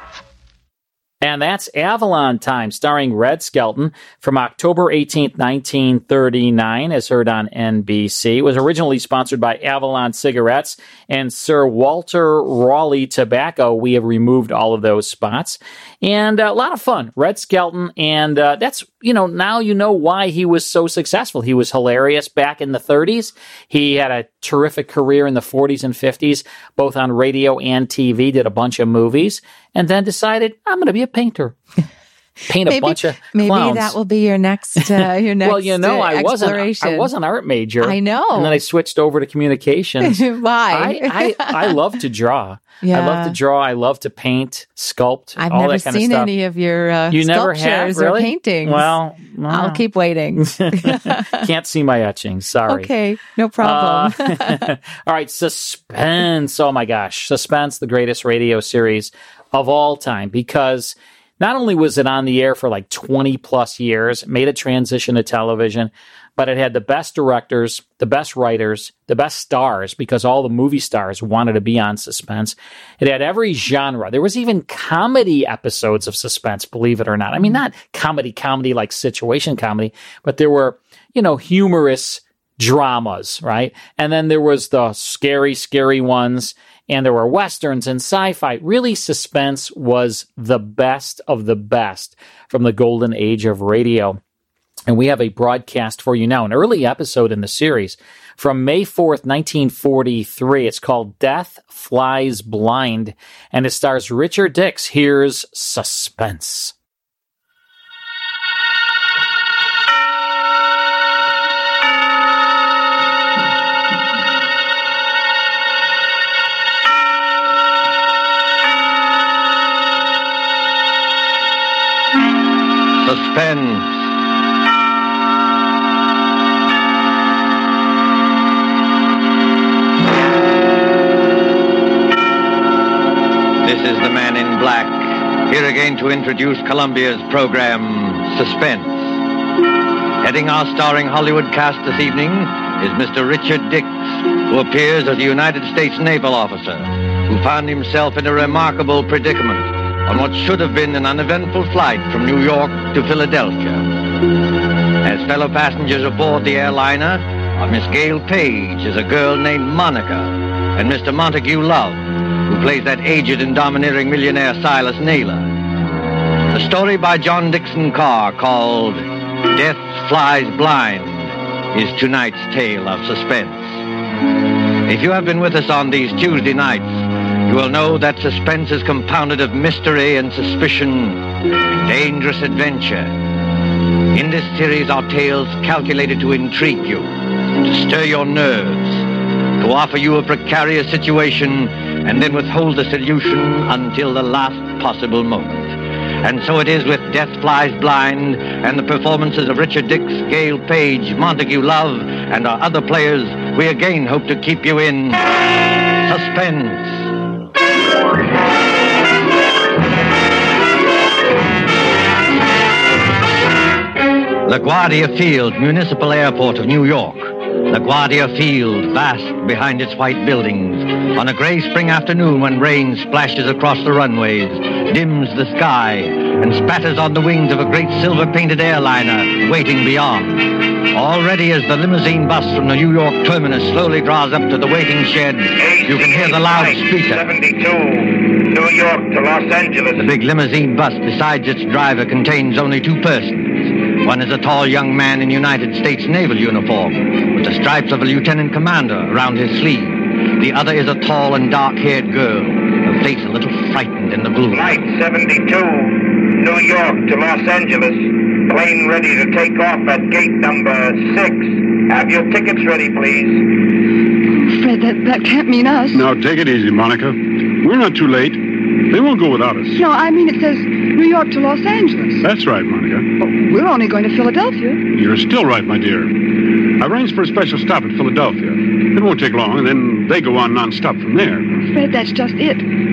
And that's Avalon Time, starring Red Skelton from October 18th, 1939, as heard on NBC. It was originally sponsored by Avalon Cigarettes and Sir Walter Raleigh Tobacco. We have removed all of those spots. And uh, a lot of fun. Red Skelton, and uh, that's you know, now you know why he was so successful. He was hilarious back in the 30s. He had a terrific career in the 40s and 50s, both on radio and TV, did a bunch of movies, and then decided, I'm going to be a painter. Paint a Maybe- bunch of Maybe clowns. that will be your next uh, your next. well, you know, uh, I wasn't. exploration. I was an art major. I know. And then I switched over to communications. Why? I, I, I love to draw. I Yeah. love to draw. I love to paint, sculpt, I've all never that kind of seen stuff. any of your uh, You never sculptures have, or really? paintings. Well, I'll well. keep waiting. Can't see my etchings. Sorry. okay, no problem. Uh, all right, Suspense. Oh my gosh. Suspense, the greatest radio series of all time because not only was it on the air for like 20 plus years, made a transition to television, but it had the best directors, the best writers, the best stars because all the movie stars wanted to be on Suspense. It had every genre. There was even comedy episodes of Suspense, believe it or not. I mean, not comedy, comedy like situation comedy, but there were, you know, humorous dramas, right? And then there was the scary, scary ones, and there were westerns and sci-fi. Really, suspense was the best of the best from the golden age of radio. And we have a broadcast for you now, an early episode in the series from May 4th, 1943. It's called Death Flies Blind, and it stars Richard Dix. Here's Suspense. Suspense. This is the man in black, here again to introduce Columbia's program, Suspense. Heading our starring Hollywood cast this evening is Mr. Richard Dix, who appears as a United States naval officer who found himself in a remarkable predicament on what should have been an uneventful flight from New York to Philadelphia. As fellow passengers aboard the airliner are Miss Gail Page is a girl named Monica and Mr. Montague Love, who plays that aged and domineering millionaire Silas Naylor. A story by John Dixon Carr called Death Flies Blind is tonight's tale of suspense. If you have been with us on these Tuesday nights, you will know that suspense is compounded of mystery and suspicion and dangerous adventure. In this series are tales calculated to intrigue you, to stir your nerves, to offer you a precarious situation, and then withhold the solution until the last possible moment. And so it is with Death Flies Blind and the performances of Richard Dix, Gail Page, Montague Love, and our other players, we again hope to keep you in suspense. LaGuardia Field, Municipal Airport of New York. LaGuardia Field, vast behind its white buildings. On a gray spring afternoon when rain splashes across the runways, dims the sky, and spatters on the wings of a great silver-painted airliner waiting beyond. Already as the limousine bus from the New York terminus slowly draws up to the waiting shed, you can hear the loudspeaker. 72, New York to Los Angeles. The big limousine bus, besides its driver, contains only two persons. One is a tall young man in United States naval uniform, with the stripes of a lieutenant commander around his sleeve. The other is a tall and dark-haired girl, her face a little frightened in the blue light. Flight 72, New York to Los Angeles. Plane ready to take off at gate number six. Have your tickets ready, please. Fred, that, that can't mean us. Now, take it easy, Monica. We're not too late. They won't go without us. No, I mean it says New York to Los Angeles. That's right, Monica. We're only going to Philadelphia. You're still right, my dear. I arranged for a special stop at Philadelphia. It won't take long, and then they go on nonstop from there. Fred, that's just it.